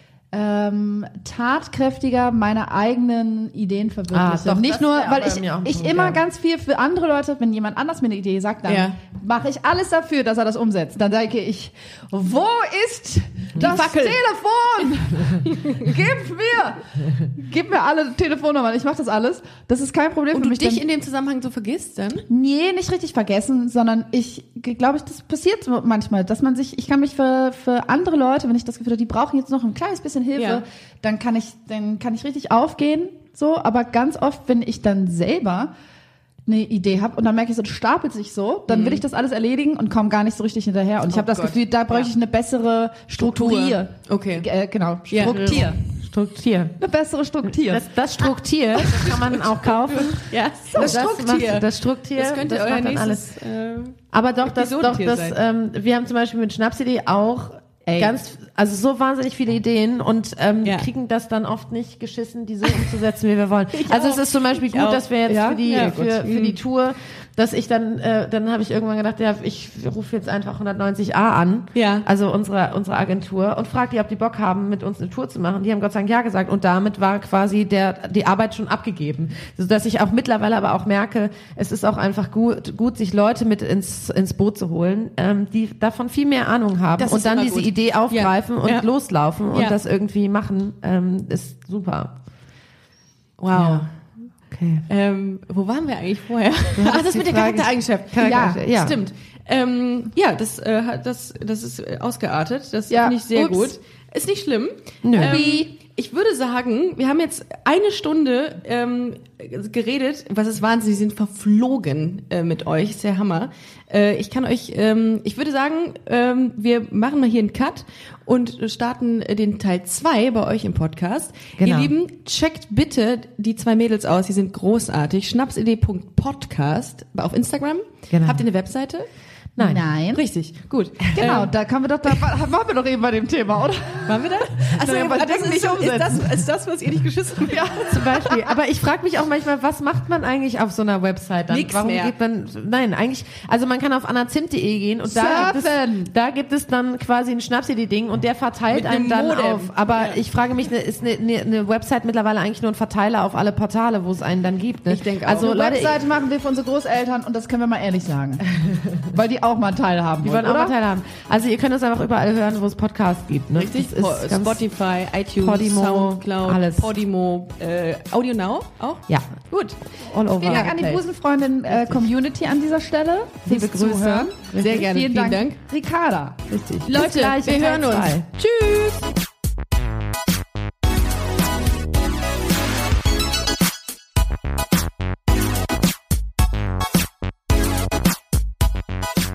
ähm, tatkräftiger meine eigenen Ideen verwirkliche. Ah, doch, Nicht das nur, wär weil bei ich, mir auch ein ich Punkt, immer ja. ganz viel für andere Leute, wenn jemand anders mir eine Idee sagt, dann Ja. mache ich alles dafür, dass er das umsetzt. Dann denke ich, wo ist das Fackel. Telefon? gib mir, gib mir alle Telefonnummern. Ich mache das alles. Das ist kein Problem und für du mich. dich denn- in dem Zusammenhang so vergisst dann? Nee, nicht richtig vergessen, sondern ich glaube, ich, das passiert so manchmal, dass man sich, ich kann mich für, für andere Leute, wenn ich das Gefühl habe, die brauchen jetzt noch ein kleines bisschen Hilfe, Ja. dann kann ich, dann kann ich richtig aufgehen, so, aber ganz oft, wenn ich dann selber eine Idee habe und dann merke ich, so, das stapelt sich so, dann will ich das alles erledigen und komme gar nicht so richtig hinterher. Und Mhm. ich Oh habe das Gott. Gefühl, da bräuchte Ja. ich eine bessere Struktur. Struktur. Okay. Äh, genau, Ja. Struktur. Struktur. Eine bessere Struktur. Das, das Struktur das kann man auch kaufen. Ja, Das macht- Das Struktur. Das könnte macht euer dann alles. nächstes... Äh, Aber doch, das, doch, Episodentier das, sein. ähm, wir haben zum Beispiel mit Schnapsidee auch Ey. Ganz, also so wahnsinnig viele Ideen und ähm, Ja. kriegen das dann oft nicht geschissen, die so umzusetzen, wie wir wollen. also es ist zum Beispiel gut, auch. dass wir jetzt Ja? für, die, Ja, für, gut. für die Tour, dass ich dann, äh, dann habe ich irgendwann gedacht, ja, ich rufe jetzt einfach 190a an, Ja. also unsere, unsere Agentur, und frage die, ob die Bock haben, mit uns eine Tour zu machen. Die haben Gott sei Dank ja gesagt und damit war quasi der, die Arbeit schon abgegeben. Sodass ich auch mittlerweile aber auch merke, es ist auch einfach gut, gut sich Leute mit ins, ins Boot zu holen, ähm, die davon viel mehr Ahnung haben Das ist und dann immer diese gut. Idee aufgreifen Ja. und Ja. loslaufen und Ja. das irgendwie machen, ähm, ist super. Wow. Okay. Ähm, wo waren wir eigentlich vorher? hattest Ach, das die mit der Frage- Charaktereigenschaft. Charakter- ja, ja. stimmt. Ähm, ja, das, äh, hat- das, das ist äh, ausgeartet. Das Ja. finde ich sehr Ups. gut. Ist nicht schlimm. Nö. Ähm, ich würde sagen, wir haben jetzt eine Stunde ähm, geredet. Was ist Wahnsinn? Sie sind verflogen äh, mit euch. Ist der Hammer. Äh, ich kann euch, ähm, ich würde sagen, ähm, wir machen mal hier einen Cut und starten äh, den Teil zwei bei euch im Podcast. Genau. Ihr Lieben, Checkt bitte die zwei Mädels aus, die sind großartig. Schnapsidee.podcast auf Instagram. Genau. Habt ihr eine Webseite? Nein. Nein. Richtig, gut. Genau, Ähm, da können wir doch, da war- waren wir doch eben bei dem Thema, oder? waren wir da? Also, Naja, aber das denken ist, nicht so- ist, umsetzen. das, ist das, was ihr nicht geschissen habt? Ja. Zum Beispiel. Aber ich frage mich auch manchmal, was macht man eigentlich auf so einer Website dann? Nix Warum mehr. geht man? Nein, eigentlich. Also man kann auf anazimt.de gehen und da gibt, Surfen. es, da gibt es dann quasi ein Schnapsidee-Ding und der verteilt Mit einen einem dann Modem. auf. Aber ich frage mich, ne, ist eine ne, ne Website mittlerweile eigentlich nur ein Verteiler auf alle Portale, wo es einen dann gibt? Ne? Ich denk auch. Also Eine Leute, Webseite machen wir für unsere Großeltern und das können wir mal ehrlich sagen. Weil die auch mal einen Teil haben die wollen, wollen auch oder? Verteiler haben. Also ihr könnt es einfach überall hören, wo es Podcasts gibt. Ne? Richtig, Das ist ganz- Spotify, iTunes, Podimo, Soundcloud, alles. Podimo, äh, Audio Now auch? Ja, Gut. all over. Vielen Dank the an die place. Busenfreundin-Community an dieser Stelle. Liebe fürs Grüße. Zuhören. Sehr gerne, Vielen, Dank, Dank. Ricarda. Richtig. Leute, gleich wir in Teil hören uns. zwei. Tschüss.